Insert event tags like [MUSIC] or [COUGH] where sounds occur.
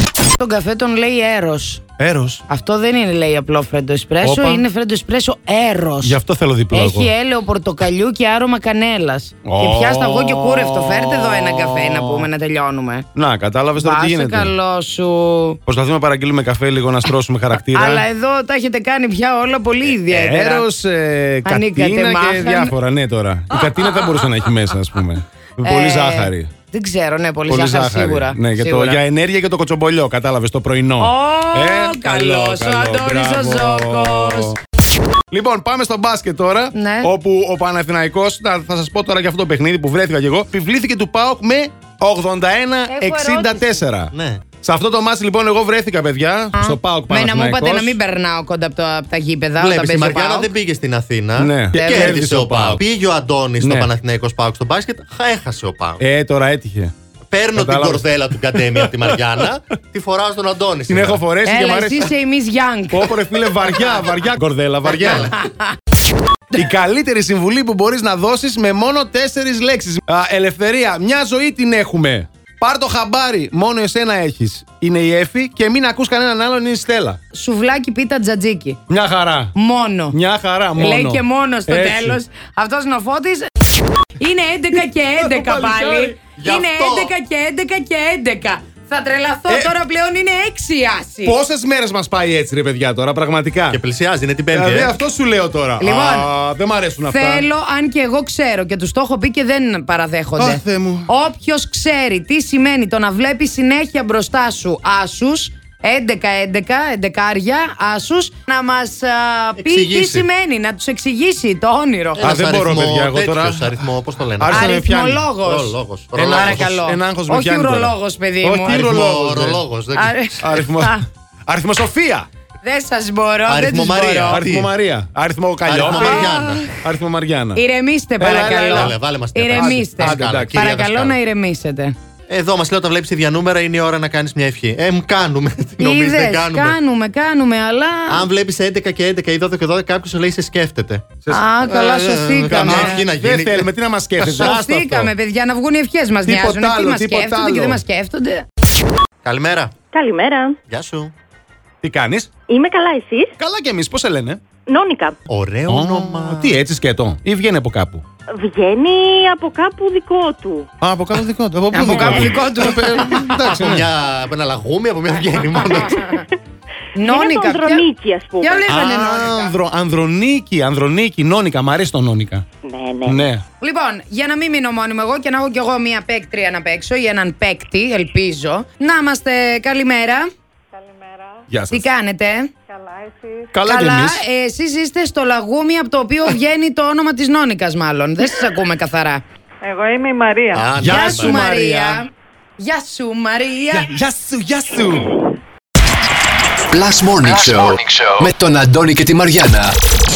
Τον καφέ τον λέει έρος. Έρο. Αυτό δεν είναι λέει απλό φρέντο εσπρέσο, Όπα. είναι φρέντο εσπρέσο έρος. Γι' αυτό θέλω διπλό Έχει εγώ. έλαιο πορτοκαλιού και άρωμα κανέλας. Ω. Και πιάστα εγώ και κούρευτο. Φέρτε εδώ ένα καφέ να πούμε να τελειώνουμε. Να, κατάλαβε τώρα τι Πάσε γίνεται. καλό σου. Προσπαθούμε να παραγγείλουμε καφέ λίγο να στρώσουμε χαρακτήρα. Ε, Αλλά εδώ τα έχετε κάνει πια όλα πολύ ιδιαίτερα. Έρος, ε, Ανήκατε, κατίνα και μάθαν. διάφορα. Ναι, τώρα. Η κατίνα δεν μπορούσε να έχει μέσα, α πούμε. Με πολύ Ε, ζάχαρη. Δεν ξέρω, ναι, πολύ, ζάχαρη, σίγουρα. Ναι, για, το, σίγουρα. για ενέργεια και το κοτσομπολιό, κατάλαβε το πρωινό. Ε, Ω, καλός ο Αντώνης ο μπράβο. Ζώκος. Λοιπόν, πάμε στο μπάσκετ τώρα. Ναι. Όπου ο Παναθηναϊκός, θα, θα σα πω τώρα για αυτό το παιχνίδι που βρέθηκα κι εγώ, επιβλήθηκε του Πάοκ με 81-64. Ναι. Σε αυτό το μάτς λοιπόν εγώ βρέθηκα παιδιά στο ΠΑΟΚ Μένα μου είπατε Παναθηναϊκός. να μην περνάω κοντά από, το- από τα γήπεδα όταν Βλέπει, η παίζει ο Μαριάννα ΠΑΟΚ. δεν πήγε στην Αθήνα. Ναι. Και Ε, κέρδισε ο Πάοκ. Πήγε ο Αντώνη στο Ναι. Παναθηναϊκό Πάοκ στο μπάσκετ. χα- Έχασε ο Πάοκ. Ε, τώρα έτυχε. Παίρνω την κατάλαβα. κορδέλα του Καντέμι από τη [LAUGHS] Μαριάννα, τη φοράω στον Αντώνη. Την έχω φορέσει και μου Έλα, εσύ αρέσει. είσαι η Miss Young. Όπω ρε φίλε, βαριά, βαριά κορδέλα, βαριά. Ναι, Η καλύτερη συμβουλή που μπορεί να δώσει με μόνο τέσσερι λέξει. Ελευθερία, μια ζωή την έχουμε. Πάρ το χαμπάρι, μόνο εσένα έχει. Είναι η Εφη και μην ακού κανέναν άλλον, είναι η Στέλλα. Σουβλάκι πίτα τζατζίκι. Μια χαρά. Μόνο. Μια χαρά, μόνο. Λέει και μόνο στο Έτσι. τέλο. Αυτό είναι ο φώτη. Είναι 11 και 11 Το πάλι. παλικάρι. Γι' Είναι αυτό. 11 και 11 και 11. Θα τρελαθώ Ε. τώρα πλέον είναι 6 η άση. Πόσε μέρε μα πάει έτσι, ρε παιδιά τώρα, πραγματικά. Και πλησιάζει, είναι την Πέμπτη. Δηλαδή ε. αυτό σου λέω τώρα. Λοιπόν, Α, δεν μ' αρέσουν αυτά. Θέλω, αν και εγώ ξέρω και του το έχω πει και δεν παραδέχονται. Ω, Θεέ μου. Όποιο ξέρει τι σημαίνει το να βλέπει συνέχεια μπροστά σου άσου. 11-11, εντεκάρια, άσου, να μα πει τι Εξηγήσει. σημαίνει, να του εξηγήσει το όνειρο. Ένας δεν μπορώ, αριθμό παιδιά, εγώ τέτοιος, τώρα. αριθμό, πώ το λένε. Άρχισε να με πιάνει. Αριθμολόγο. Ρολόγος, Ένα ρολόγος. Παρακαλώ. άγχος, Ένα άγχος με Ε, Όχι πιάνει τώρα. ουρολόγο, παιδί Όχι μου. ουρολόγος. Αριθμό, Ρολόγος, ναι. ρολόγος, δεν Αρι- ξέρω. Αριθμό. Αριθμοσοφία. Δεν σα μπορώ, δεν Αριθμό του Μαρία. μπορώ. Αρι- Αριθμό Μαρία. Αριθμό Καλλιόπη. Αριθμό Μαριάννα. Αριθμό Μαριάννα. Ηρεμήστε, Έλα, έλα, έλα, παρακαλώ. έλα, βάλε μας την Ηρεμήστε. Άντε, άντε, κυρία Παρακαλώ δασκάλα. να ηρεμήσετε. Εδώ μα λέει όταν βλέπει ίδια νούμερα είναι η ώρα να κάνει μια ευχή. Ε, μ, κάνουμε. [LAUGHS] Τι νομίζεις, Είδε, δεν κάνουμε. κάνουμε, κάνουμε, αλλά. Αν βλέπει 11 και 11 ή 12 και 12, κάποιο σου λέει σε σκέφτεται. Σε Α, καλά, ε, σωθήκαμε. καμιά ευχή να Δεν γίνει. θέλουμε, τι να μα σκέφτεσαι. άστο αυτό. Σωθήκαμε, παιδιά, να βγουν οι ευχέ μα. Τίποτα Νοιάζουν τι άλλο, μα τίποτα σκέφτονται και άλλο. τι μα σκέφτονται. Καλημέρα. Καλημέρα. Γεια σου. Τι κάνει. Είμαι καλά, εσεί. Καλά κι εμεί, πώ σε λένε. Νόνικα. Ωραίο όνομα. Τι έτσι σκέτο. Ή βγαίνει από κάπου. Βγαίνει από κάπου δικό του. Α, από κάπου δικό του. Από, Ε, Από κάπου δικό του. Εντάξει, Από, ναι. μια, από ένα λαγούμι, από μια [LAUGHS] βγαίνει μόνο. Είναι Νόνικα. από τον Δρονίκη, α πούμε. Ποια λέγανε Νόνικα. Άνδρο, ανδρονίκη, ανδρονίκη, νόνικα. Μ' αρέσει το νόνικα. Ναι, ναι. Ναι. Λοιπόν, για να μην μείνω μόνη μου εγώ και να έχω κι εγώ μία παίκτρια να παίξω ή έναν παίκτη, ελπίζω. Να είμαστε, καλημέρα. Καλημέρα. Γεια σα. Τι κάνετε. ε? Καλά, εσείς. Καλά κι Καλά, εμεί. ε, εσείς είστε στο λαγούμι από το οποίο βγαίνει το όνομα της Νόνικας μάλλον. Δεν σας ακούμε καθαρά. Εγώ είμαι η Μαρία. Α, Γεια ναι, Γεια σου, σου ναι. Μαρία. Γεια σου Μαρία. Γεια σου, γεια σου. Plus Morning, Show, με τον Αντώνη και τη Μαριάνα.